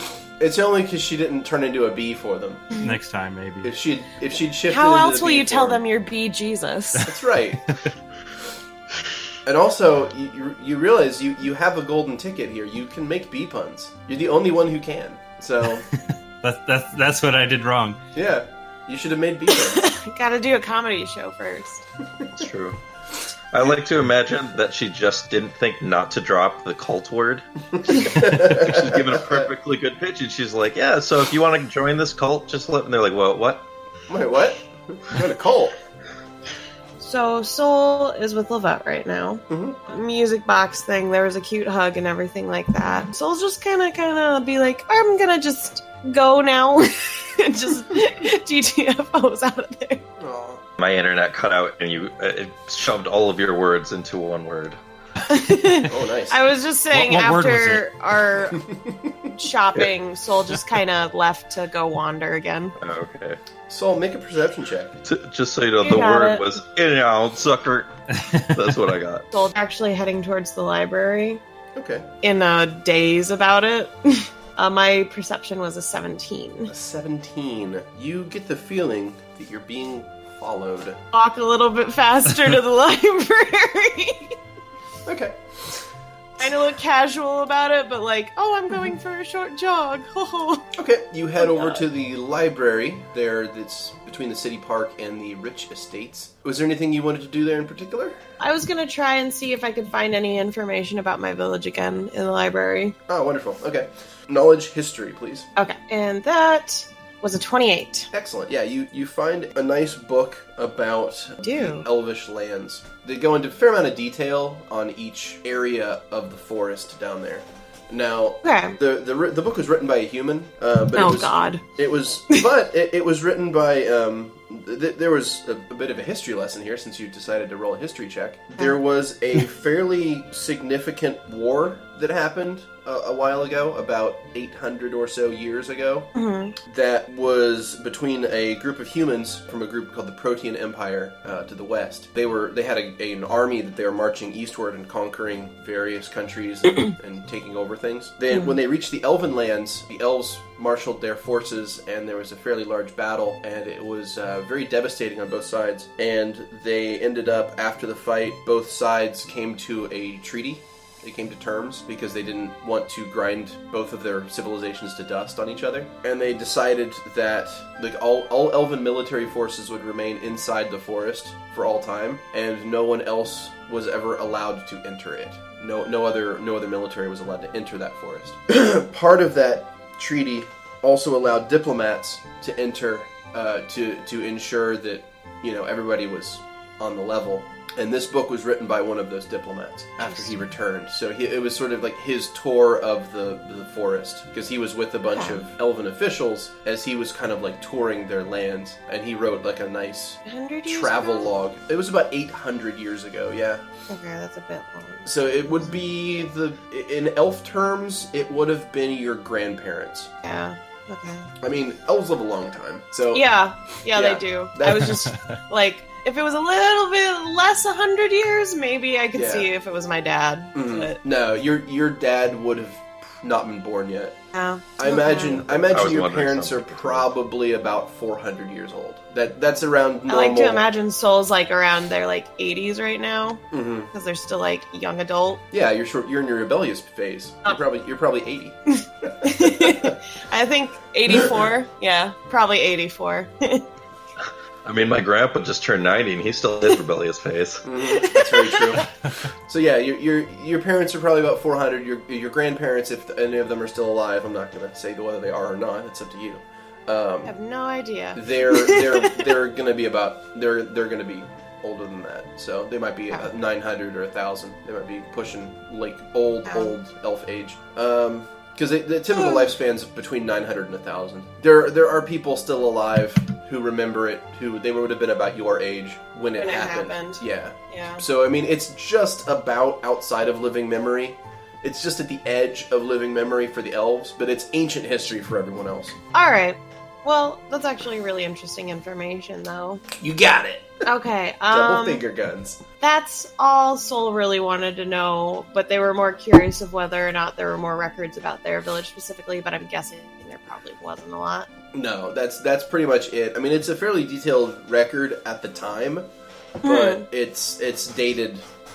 it's only because she didn't turn into a bee for them next time, maybe. if she if she'd shifted How into else the will bee you tell form- them you're B Jesus? that's right and also you, you, you realize you you have a golden ticket here you can make bee puns you're the only one who can so That's, that's, that's what I did wrong. yeah you should have made bee puns Gotta do a comedy show first. It's true. I like to imagine that she just didn't think not to drop the cult word. she's given a perfectly good pitch, and she's like, "Yeah, so if you want to join this cult, just let." And they're like, "Well, what?" wait what you're in a cult So Soul is with Lavette right now. Mm-hmm. Music box thing. There was a cute hug and everything like that. Soul's just kind of, kind of be like, I'm gonna just go now. and just GTFO's out of there. Aw. My internet cut out, and you uh, it shoved all of your words into one word. oh nice I was just saying What- what word was after our shopping, Soul just kind of left to go wander again. Okay. Saul, make a perception check. T- just so you know, You the got word it. was in and out, sucker. That's what I got. Soul actually heading towards the library Okay. in a daze about it. uh, my perception was a 17. A 17. You get the feeling that you're being followed. Walk a little bit faster to the library. Okay. kind of look casual about it, but like, oh, I'm going for a short jog. Ho Okay. You head Oh, over God. to the library there that's between the city park and the rich estates. Was there anything you wanted to do there in particular? I was gonna try and see if I could find any information about my village again in the library. Oh, wonderful. Okay. Knowledge history, please. Okay, and that was a 28. Excellent. Yeah, you, you find a nice book about the do. elvish lands. They go into a fair amount of detail on each area of the forest down there. Now, Okay. the, the ri- the book was written by a human, uh, but it Oh was, God. It was, but it, it was written by. Um, th- there was a, a bit of a history lesson here, since you decided to roll a history check. There was a fairly significant war that happened a, a while ago, about 800 or so years ago, Mm-hmm. that was between a group of humans from a group called the Protean Empire uh, to the west. They were they had a, an army that they were marching eastward and conquering various countries and, and taking over things. Then when they reached the Elven lands, the elves marshaled their forces, and there was a fairly large battle, and it was uh, very devastating on both sides. And they ended up after the fight, both sides came to a treaty they came to terms because they didn't want to grind both of their civilizations to dust on each other and they decided that like all, all elven military forces would remain inside the forest for all time and no one else was ever allowed to enter it no no other no other military was allowed to enter that forest part of that treaty also allowed diplomats to enter uh, to to ensure that you know everybody was on the level. And this book was written by one of those diplomats after he returned. So he, it was sort of like his tour of the, the forest because he was with a bunch of elven officials as he was kind of like touring their lands. And he wrote like a nice 100 years travel ago? log. It was about 800 years ago, yeah. Okay, that's a bit long. So it would be the, in elf terms, it would have been your grandparents. Yeah. Okay. I mean, elves live a long time. So Yeah, yeah, Oh. Yeah. they do. That- I was just like, if it was a little bit less, a hundred years, maybe I could Yeah. see if it was my dad. Mhm. But, no, your, your dad would have not been born yet. yeah. I imagine I I imagine was your wondering parents are something. probably about 400 years old. That that's around I normal. like to imagine Soul's like around their like 80s right now hmm because they're still like young adult. Yeah, you're short, you're in your rebellious phase. You're Oh. probably you're probably 80. I think 84. yeah, probably 84. Um, I mean, my grandpa just turned 90, and he still has rebellious face. Mhm, That's very true. so yeah, your your your parents are probably about 400. Your your grandparents, if any of them are still alive, I'm not going to say whether they are or not. It's up to you. I Um, have no idea. they're they're they're going to be about they're they're going to be older than that. So they might be Oh. uh, 900 or 1000. They might be pushing like old Oh. old elf age. Um because the typical Oh. lifespan's between 900 and 1000. There there are people still alive who remember it, who they would have been about your age when it When it happened. happened. Yeah. Yeah. So I mean, it's just about outside of living memory. It's just at the edge of living memory for the elves, but it's ancient history for everyone else. All right. Well, that's actually really interesting information, though. You got it. Okay. Double Um, finger guns. That's all Soul really wanted to know, but they were more curious of whether or not there were more records about their village specifically, but I'm guessing there probably wasn't a lot. No, that's that's pretty much it. I mean, it's a fairly detailed record at the time, but it's it's dated